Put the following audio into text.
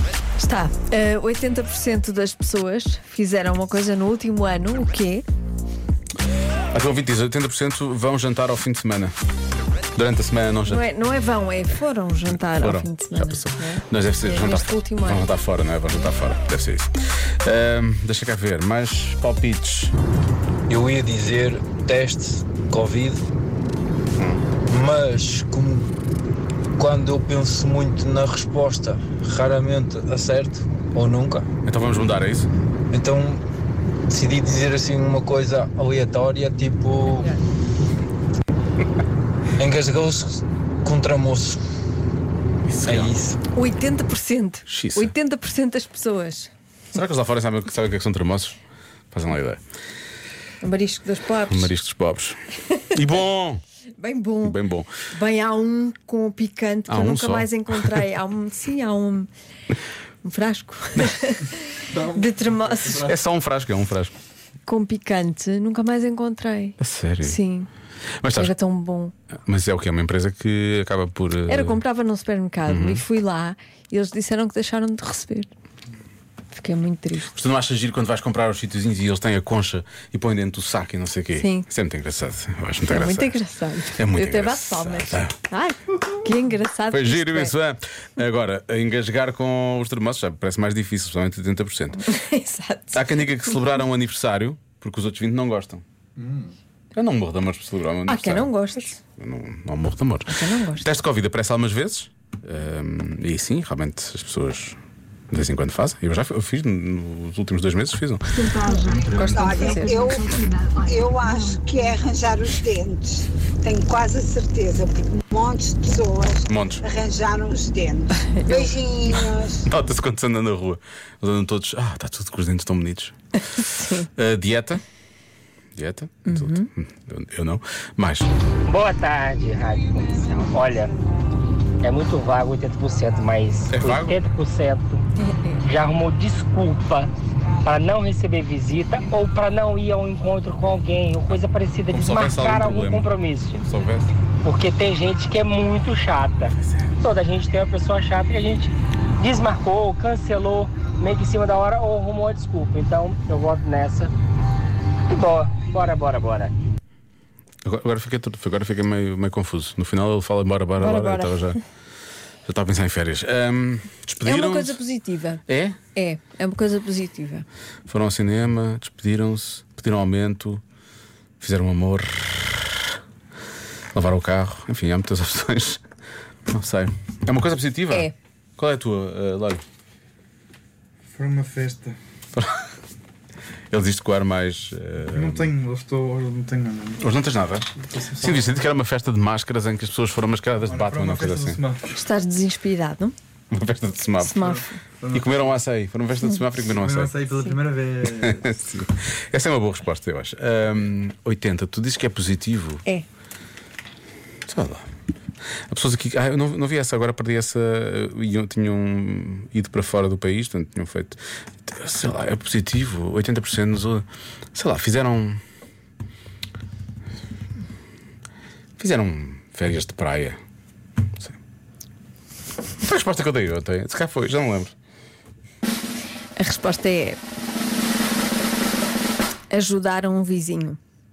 Está. Eh, 80% das pessoas fizeram uma coisa no último ano, o quê? Aqui o ouvinte diz: 80% vão jantar ao fim de semana. Durante a semana não Não jantam. é, não é vão, é foram jantar Foram, ao fim de já semana. passou. não é? Mas deve ser É jantar neste fora. último Vão ano. jantar fora, não é? Vão jantar fora. Deve ser isso. Ahm, deixa cá ver. Mais palpites. Eu ia dizer teste Covid, mas como quando eu penso muito na resposta, raramente acerto ou nunca. Então vamos mudar, é isso? Então decidi dizer assim uma coisa aleatória, tipo. Engasgou-se com tramoço. É isso. 80%. Xiça. 80% das pessoas. Será que os lá fora sabem, o que- sabem o que é que são termoços? Fazem lá ideia. Marisco dos pobres. Mariscos pobres. E bom! Bem bom. Bem bom. Bem, há um com picante que Há eu um nunca só? mais encontrei. Há um, sim, há um, um frasco de tremoços É só um frasco, é um frasco. com picante. Nunca mais encontrei. A sério. Sim, Mas, sabes- era tão bom. mas é o que? É uma empresa que acaba por. eh, Era, eu comprava num supermercado Uhum. e fui lá e eles disseram que deixaram de receber. Fiquei muito triste. Mas tu não achas giro quando vais comprar os sítiozinhos e eles têm a concha e põem dentro do saco e não sei o quê? Sim. Isso é muito engraçado. Eu acho muito É engraçado. muito engraçado. É muito eu até bato engraçado. Tá. palmas. Ai, que engraçado. Foi que isto giro é. isso é. Agora, a engasgar com os termossos já parece mais difícil, somente 80%. Exato. Há quem diga que celebraram um aniversário porque os outros 20 não gostam. Eu não morro de amor por celebrar um Há Ah, quem aniversário. não gosta. Eu não, não morro de amor. quem não gosta. Teste de Covid aparece algumas vezes. Ahm, e sim, realmente as pessoas de vez em quando fazem. Eu já f- eu fiz, nos últimos dois meses fiz um. Gosto de Olha, fazer. eu, eu acho que é arranjar os dentes. Tenho quase a certeza, porque montes de pessoas Montes. arranjaram os dentes. Beijinhos. Nota-se quando se anda na rua. Eles andam todos. Ah, está tudo com os dentes tão bonitos. Ah, dieta. Dieta. Uhum. Tudo. Hum, Eu, eu não. Mais. Boa tarde, Rádio Comercial. Olha, é muito vago 80%, mas É vago? 80% já arrumou desculpa para não receber visita ou para não ir a um encontro com alguém ou coisa parecida, Como se houvesse desmarcar algum algum problema. compromisso. Se houvesse. Porque tem gente que é muito chata. Toda gente tem uma pessoa chata e a gente desmarcou, cancelou, meio que em cima da hora ou arrumou a desculpa. Então eu voto nessa. E bora, bora, bora, bora. Agora, agora fiquei, tudo- agora fiquei meio, meio confuso. No final ele fala bora, bora, bora. Bora, Eu bora. estava já, já estava a pensar em férias. Ahm, É despediram-se. uma coisa positiva. É? É, é uma coisa positiva. Foram ao cinema, despediram-se, pediram aumento, fizeram amor, lavaram o carro. Enfim, há muitas opções. Não sei. É uma coisa positiva? É. Qual é a tua, eh, Lório? Foi uma festa. Ele diz com o ar mais. eh, Eu não tenho, eu estou, hoje não tenho nada. Hoje não tens nada? Sim, disse que era uma festa de máscaras em que as pessoas foram mascaradas de Foi Batman, uma uma coisa festa do assim. semáforo. Estás desinspirado? Uma festa de semáforo. Smurf. E comeram um açaí. Foram uma festa de semáforo e comeram um Eu açaí. saí pela primeira vez. Sim. Essa é uma boa resposta, eu acho. Ahm, 80, tu dizes que é positivo. É. Sei lá. Há pessoas aqui. Ah, eu não, não vi essa, agora perdi essa. Iam, tinham ido para fora do país, portanto, tinham feito. Sei lá, é positivo. 80% nos. Sei lá, fizeram. Fizeram férias de praia. Não sei. Foi a resposta que eu dei ontem. Se cá foi, já não lembro. A resposta é. Ajudar um vizinho.